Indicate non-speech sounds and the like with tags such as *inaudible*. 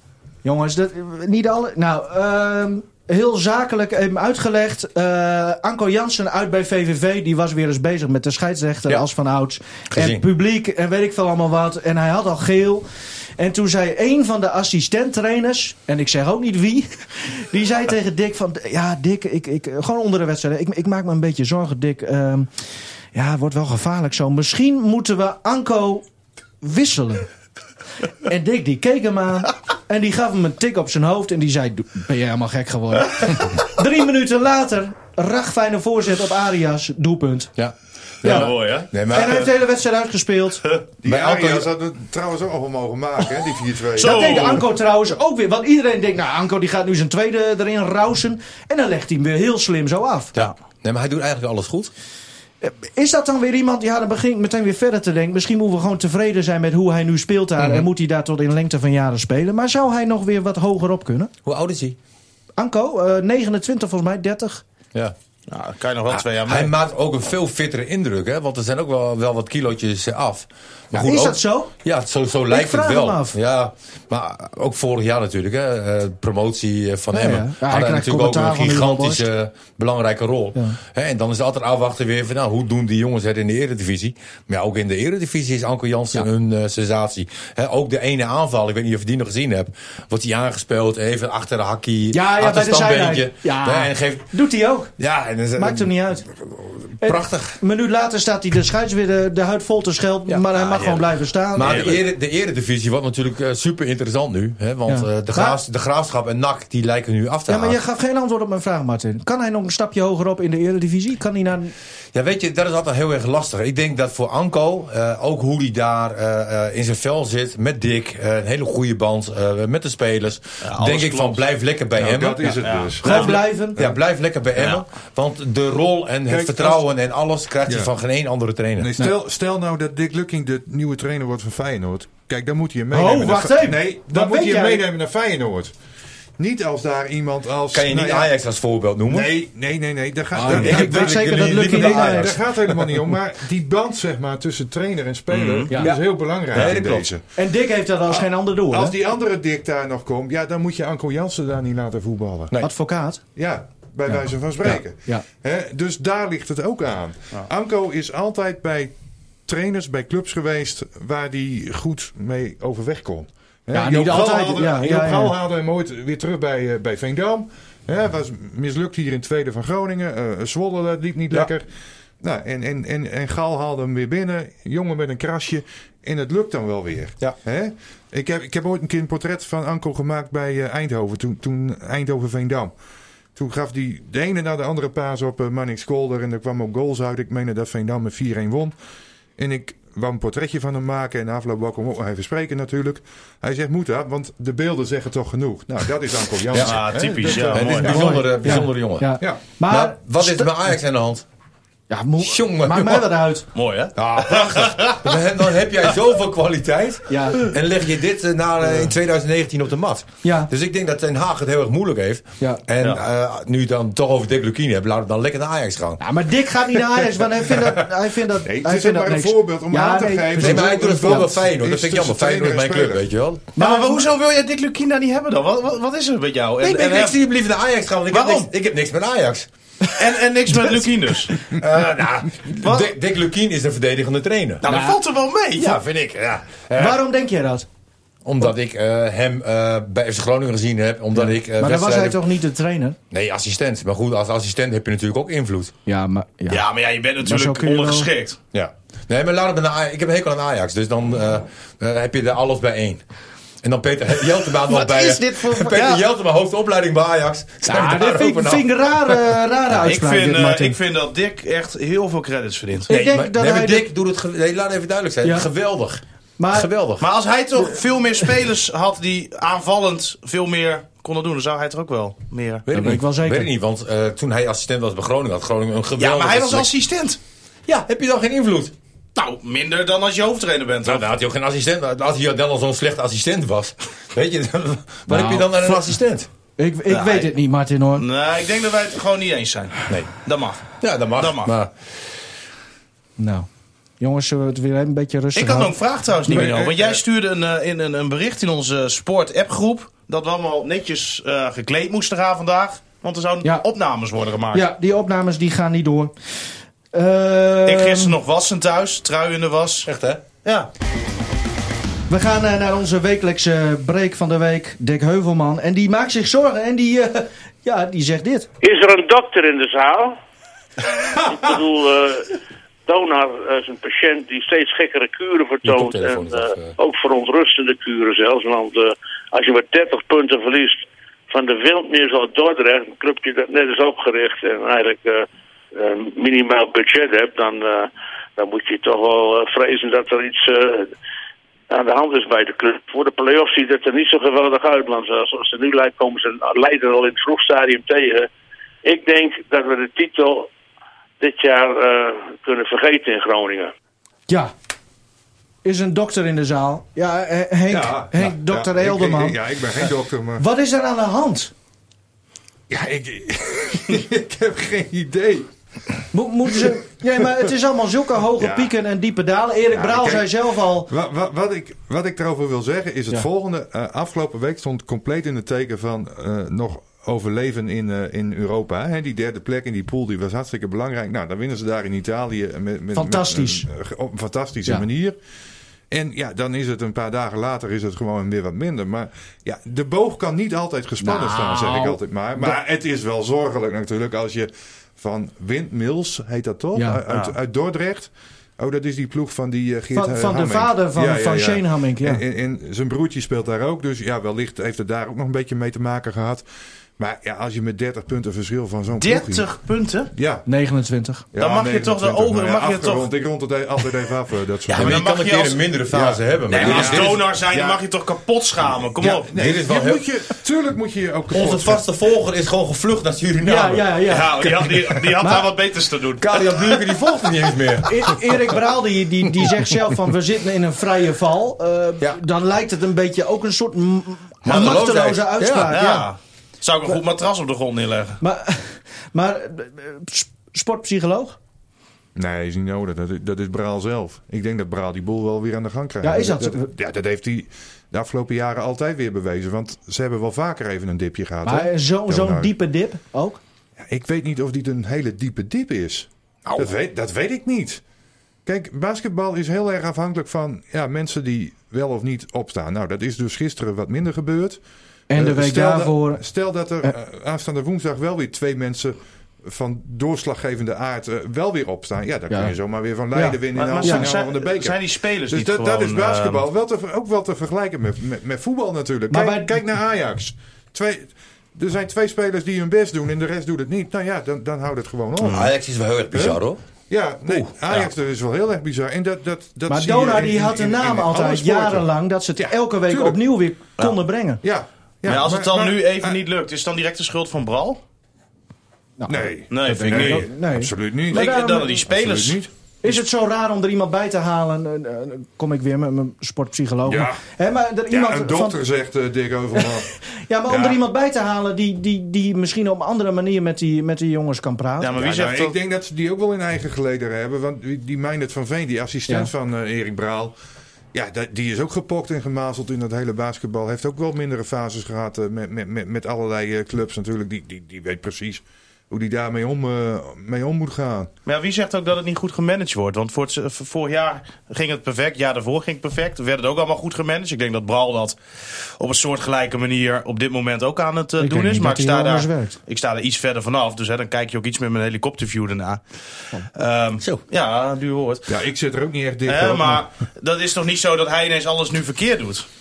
Jongens, dat, niet alle. Nou, ehm, heel zakelijk even uitgelegd. Eh, Anko Jansen uit bij VVV. Die was weer eens bezig met de scheidsrechter Ja. als van ouds. Gezien. En publiek en weet ik veel allemaal wat. En hij had al geel. En toen zei een van de assistenttrainers, en ik zeg ook niet wie, *laughs* die zei tegen Dick van, ja Dick, ik, ik, gewoon onder de wedstrijd, ik, ik maak me een beetje zorgen Dick. Ehm, ja, het wordt wel gevaarlijk zo. Misschien moeten we Anko wisselen. En Dick die keek hem aan en die gaf hem een tik op zijn hoofd en die zei, "Doe- ben je helemaal gek *laughs* geworden. Drie minuten later, ragfijne voorzet op Arias, doelpunt. Ja. Ja, maar- mooi hè? Nee, En hij maar, heeft de hele wedstrijd uitgespeeld. Die Bij Anko- Arias had het trouwens ook wel mogen maken, hè, die 4-2. Zo. Oh. Dat deed Anko trouwens ook weer. Want iedereen denkt, nou Anko die gaat nu zijn tweede erin rausen. En dan legt hij hem weer heel slim zo af. ja. nee, maar hij doet eigenlijk alles goed. Is dat dan weer iemand, ja dan begin ik meteen weer verder te denken. Misschien moeten we gewoon tevreden zijn met hoe hij nu speelt daar. Mhm. En moet hij daar tot in lengte van jaren spelen. Maar zou hij nog weer wat hoger op kunnen? Hoe oud is hij? Anko, eh, 29 volgens mij, 30. Ja. Nou, daar kan je nog wel twee jaar mee. Ah, Hij maakt ook een veel fittere indruk, hè? Want er zijn ook wel, wel wat kilootjes eh, af. Maar is ook- dat zo? Ja, zo, zo lijkt vraag het wel. hem af. Ja, maar ook vorig jaar natuurlijk, hè? eh, promotie eh, van Ja, Emmen. ja. Ja, Had hij hij krijgt natuurlijk ook commentaar een van Hugo gigantische eh, belangrijke rol. Hè, en dan is het altijd afwachten weer van, nou, hoe doen die jongens het in de eredivisie? Maar ja, ook in de eredivisie is Anko Jansen een eh, sensatie. Hè, ook de ene aanval, ik weet niet of je die nog gezien hebt, wordt hij aangespeeld, even achter de hakkie, Ja, ja achter bij de zijlijn. standbeentje. Ja. Ja, en geeft, Doet hij ook. ja, en dan is- Maakt hem niet uit. prachtig. Een minuut later staat hij de scheids weer de, de huid vol te schelpen. Ja. Maar hij Ah, mag gewoon heerlijk. blijven staan. Maar de, Heerlijk. ere, de eredivisie wordt natuurlijk eh, super interessant nu. Hè, want Ja. eh, de, graafs, de graafschap en NAC die lijken nu af te Ja, haken. maar Ja, je gaf geen antwoord op mijn vraag, Martin. Kan hij nog een stapje hoger op in de Eredivisie? Kan hij nou naar... weet je, dat is altijd heel erg lastig. Ik denk dat voor Anko, eh, ook hoe hij daar eh, eh, in zijn vel zit, met Dick, eh, een hele goede band eh, met de spelers. alles denk ik van klopt. blijf lekker bij Nou, Emmen. dat is het dus. Gewoon blijven? Ja, blijf lekker bij Emmen. Want de rol en het Kijk, vertrouwen en alles krijgt hij Ja. van geen één andere trainer. Nee, stel, stel nou dat Dick Lucking de nieuwe trainer wordt van Feyenoord. Kijk, dan moet hij hem meenemen. Oh, naar wacht Fe- even. Nee, Wat dan moet weet hij hem jij? meenemen naar Feyenoord. Niet als daar iemand als... Kan je niet nou ja, Ajax als voorbeeld noemen? Nee, nee, nee, nee. Daar gaat, Ah, daar- nee. daar- Ik weet zeker dat liever Lucky bij niet naar Ajax. daar Ajax. gaat het helemaal niet *laughs* om. Maar die band zeg maar, tussen trainer en speler die Ja. is heel belangrijk Nee, dat in klopt. deze. En Dick heeft dat als geen ander door, hè? Als die andere Dick daar nog komt, ja, dan moet je Anko Jansen daar niet laten voetballen. Nee. Advocaat. Ja, bij wijze van spreken. Ja. Hè, dus daar ligt het ook aan. Anko is altijd bij trainers, bij clubs geweest waar hij goed mee overweg kon. Hè, Ja, Joop niet Gal altijd. Haalde, Ja, ja, Joop ja. Gal haalde hem ooit weer terug bij, eh, bij Veendam. Hè, was mislukt hier in het tweede van Groningen. Eh, Zwolle dat liep niet Ja. lekker. Nou, en, en, en, en Gal haalde hem weer binnen. Jongen met een krasje. En het lukt dan wel weer. Ja. Hè? Ik, heb, ik heb ooit een keer een portret van Anko gemaakt bij eh, Eindhoven. Toen, toen Eindhoven-Veendam. Toen gaf hij de ene na de andere paas op eh, Manning Kolder. En er kwam ook goals uit. Ik meende dat Veendam met 4-1 won. En ik wou een portretje van hem maken. En na afloop wou ik hem ook nog even spreken natuurlijk. Hij zegt, moet dat, want de beelden zeggen toch genoeg. Nou, dat is Anko Jansen. Ja, hè. Ah, typisch. Dat- het is Ja, mooi. een bijzondere, bijzondere jongen. Ja. Ja. Maar, Maar Nou, wat is sta- er met Ajax aan de hand? Ja, moe- Jongen, maakt mij jongen. dat uit. Mooi, hè? Ja, Ah, prachtig. Dan heb- Dan heb jij zoveel kwaliteit. Ja. En leg je dit eh, na, eh, in 2019 op de mat. Ja. Dus ik denk dat Ten Haag het heel erg moeilijk heeft. Ja. En eh, nu je dan toch over Dick Lukien hebt, laat het dan lekker naar Ajax gaan. Ja, maar Dick gaat niet naar Ajax, want hij vindt dat. Hij vindt dat Nee, het hij is vindt maar dat een niks. voorbeeld om aan te geven. precies. Nee, maar hij doet het vooral wel fijn hoor. Dat Is vind ik jammer. tussen Fijn is mijn trainer club, en weet je wel. Nou, Maar, maar hoezo wil jij Dick Lukina niet hebben dan? Wat, wat, wat is er met jou? En, Ik, ben en, ik zie hem liever naar Ajax gaan, want ik, Waarom? Heb, niks, ik heb niks met Ajax. en, en niks met Lukien dus? Eh, nou, Dick, Dick Lukien is een verdedigende trainer. Nou, dat valt er wel mee. ja, Ja. vind ik. Ja. Eh, Waarom denk jij dat? Omdat ik eh, hem eh, bij FC Groningen gezien heb. Omdat ik, Maar eh, dan was hij wedstrijden- toch niet de trainer? Nee, assistent. Maar goed, als assistent heb je natuurlijk ook invloed. Ja, maar. Ja, maar ja, je bent natuurlijk kun je wel- ondergeschikt. Ja. Nee, maar laat het naar Ajax. Ik heb een hekel aan Ajax. Dus dan eh, eh, heb je er alles bij één. En dan Peter Jeltema nog Wat bij. eh, is dit voor- *laughs* Peter ja. Jeltema, hoofdopleiding bij Ajax. Zijn Ah, we dat daar vind, ook ik- vanaf? vind ik een rare, *laughs* rare Ik uitspraak. vind, dit, eh, Martin. ik vind dat Dick echt heel veel credits verdient. Ik Nee, denk maar, dat nee, maar hij Dick doet het. ge- Nee, laat even duidelijk zijn. Ja. Geweldig. maar, Geweldig. Maar als hij toch veel meer spelers had die aanvallend veel meer konden doen, dan zou hij er ook wel weet meer. dat ik ben niet. ik wel zeker. Weet ik niet, want eh, toen hij assistent was bij Groningen had Groningen een geweldige Ja, maar hij was selectie. assistent. Ja, heb je dan geen invloed? Nou, minder dan als je hoofdtrainer bent. Nou, toch? dan had hij ook geen assistent. Als hij dan al zo'n slechte assistent was. *laughs* Weet je, dan- wat heb je Nou, dan aan een assistent? Ik, ik Ja, weet hij- het niet, Martin hoor. Nee, Nou, ik denk dat wij het gewoon niet eens zijn. Nee. Dat mag. Ja, dat mag. Dat mag. Maar Nou, jongens, zullen we het weer een beetje rustig Ik had nog een houden? vraag trouwens, Nino. Nee, eh, want jij eh. stuurde een, eh, in, een, een bericht in onze sport-appgroep... dat we allemaal netjes eh, gekleed moesten gaan vandaag. Want er zouden Ja. opnames worden gemaakt. Ja, die opnames die gaan niet door. Ik Ehm, gisteren nog wassen thuis, trui in de was. echt hè? Ja. We gaan eh, naar onze wekelijkse break van de week. Dick Heuvelman. En die maakt zich zorgen. En die, eh, *laughs* ja, die zegt dit. Is er een dokter in de zaal? ik bedoel, eh Donar is een patiënt die steeds gekkere kuren vertoont. Die koptelefoon En is af, eh, eh. ook verontrustende kuren zelfs. Want eh, als je maar 30 punten verliest van de Wildmeers uit Dordrecht... een clubje dat net is opgericht en eigenlijk eh, een minimaal budget hebt... dan, eh, dan moet je toch wel eh, vrezen dat er iets... eh, aan de hand is bij de club. Voor de play-offs ziet het er niet zo geweldig uit. Want zoals zoals het nu lijkt komen ze Leiden al in het vroeg stadium tegen. Ik denk dat we de titel dit jaar eh, kunnen vergeten in Groningen. Ja. Is een dokter in de zaal? Ja, eh, Henk, Ja, Henk ja, dokter ja, ik- Eelderman. ik- Ja, ik ben geen *laughs* dokter, maar... Wat is er aan de hand? Ja, ik, *laughs* ik heb geen idee. Mo- moeten *laughs* ze... Nee, maar het is allemaal zulke hoge Ja. pieken en diepe dalen. Erik Ja, Braal kijk. zei zelf al... Wat, wat, wat, ik, wat ik daarover wil zeggen is het Ja. volgende. Eh, afgelopen week stond compleet in het teken van eh, nog overleven in, eh, in Europa. Hè? Die derde plek in die pool die was hartstikke belangrijk. Nou, dan winnen ze daar in Italië. Met, met- met, Fantastisch. een, eh, ge- op een fantastische Ja. manier. En ja, dan is het een paar dagen later is het gewoon weer wat minder. Maar ja, de boog kan niet altijd gespannen Nou, staan, zeg ik altijd maar. Maar het is wel zorgelijk natuurlijk als je van Windmills, heet dat toch? Ja. Uit, uit Dordrecht. Oh, dat is die ploeg van die eh, Geert Van- eh, van de Hamming. vader van- van Shane Hamming, ja. En, en, en zijn broertje speelt daar ook. Dus ja, wellicht heeft het daar ook nog een beetje mee te maken gehad. Maar ja, als je met 30 punten verschil van zo'n ploegje- 30 punten? Ja. 29. Ja, Dan mag je toch de 29, ogen- maar mag je afgerond. Ik rond het e- altijd even af, eh, dat soort Ja, maar dingen. je dan kan mag een je keer als- een mindere fase hebben. Nee, maar dit als is- dit is- donar zijn, dan ja. mag je toch kapot schamen? Kom Ja, op. nee, Dit is wel je heel- moet je, tuurlijk moet je je ook kapot Onze vaste volger is gewoon gevlucht naar Ja, Suriname. ja, ja. Ja, die had, die, die had daar wat beters te doen. Kalian Buurken die volgt hem niet eens *laughs* meer. E- Erik Braal die, die, die zegt zelf van we zitten in een vrije val. Eh, Ja. Dan lijkt het een beetje ook een soort m- Machteloosheid. machteloze uitspraak. Ja. Ja, Zou ik een goed matras op de grond neerleggen? Maar, *laughs* maar eh, s- sportpsycholoog? Nee, is niet nodig. Dat is, dat is Braal zelf. Ik denk dat Braal die boel wel weer aan de gang krijgt. Ja, is dat zo? ja, dat heeft hij de afgelopen jaren altijd weer bewezen. Want ze hebben wel vaker even een dipje gehad. Maar hè? eh, zo- zo'n Donar. diepe dip ook? Ja, ik weet niet of dit een hele diepe dip is. Nou, Dat weet, dat weet ik niet. Kijk, basketbal is heel erg afhankelijk van ja, mensen die wel of niet opstaan. Nou, dat is dus gisteren wat minder gebeurd. En de Eh, week stel dat- daarvoor. stel dat er eh, aanstaande woensdag wel weer twee mensen van doorslaggevende aard eh, wel weer opstaan. Ja, dan Ja. kun je zomaar weer van Leiden Ja. winnen Maar- in de maar halve zijn- finale van de beker. zijn die spelers dus niet dat, dat gewoon, is basketbal wel te, ver- ook wel te vergelijken met, met, met voetbal natuurlijk. Kijk, bij- kijk naar Ajax. Twee, er Hmm. zijn twee spelers die hun best doen en de rest doet het niet. Nou ja, dan, dan houdt het gewoon op. Ajax is wel heel erg bizar hoor. Ja, nee, Ajax dat is wel heel erg bizar. En dat, dat, dat Maar zie je Dona in- die in- had de in- in naam alle altijd sporten. jarenlang dat ze het elke week tuurlijk. opnieuw weer konden brengen. Ja. ja, maar als het dan maar- nu even maar- niet lukt, is het dan direct de schuld van Bral? Nee, Nee, vind ik nee, niet. Nee. absoluut niet. Ik denk dat daarom- die spelers... Absoluut niet. Is het zo raar om er iemand bij te halen? Eh, eh, Dan kom ik weer met mijn sportpsycholoog. Ja. Maar, hè, maar er Ja, een iemand van- dokter zegt eh, Dick Overman. ja, maar om Ja. er iemand bij te halen die, die, die misschien op een andere manier met die, met die jongens kan praten. Ja, maar wie Ja, nou, zegt dat? ik denk dat ze die ook wel in eigen gelederen hebben. Want die- die Meijnert van Veen, die assistent van eh, Erik Braal. Ja, dat- die is ook gepokt en gemazeld in dat hele basketbal. Heeft ook wel mindere fases gehad eh, met, met, met, met allerlei eh, clubs natuurlijk. Die, die, die weet precies hoe die daarmee om, eh, mee om moet gaan. Maar ja, wie zegt ook dat het niet goed gemanaged wordt? Want voor het- voor vorig jaar ging het perfect, jaar daarvoor ging het perfect. Werd het ook allemaal goed gemanaged. Ik denk dat Bral dat op een soortgelijke manier op dit moment ook aan het eh, Ik denk doen is. niet Maar dat ik hij sta, heel daar, anders werkt. ik sta daar iets verder vanaf. Dus hè, dan kijk je ook iets met mijn helikopterview daarna. Oh. Ehm, Zo. Ja, duur woord. Ja, ik zit er ook niet echt dicht Hè, op, maar dat is toch niet zo dat hij ineens alles nu verkeerd doet?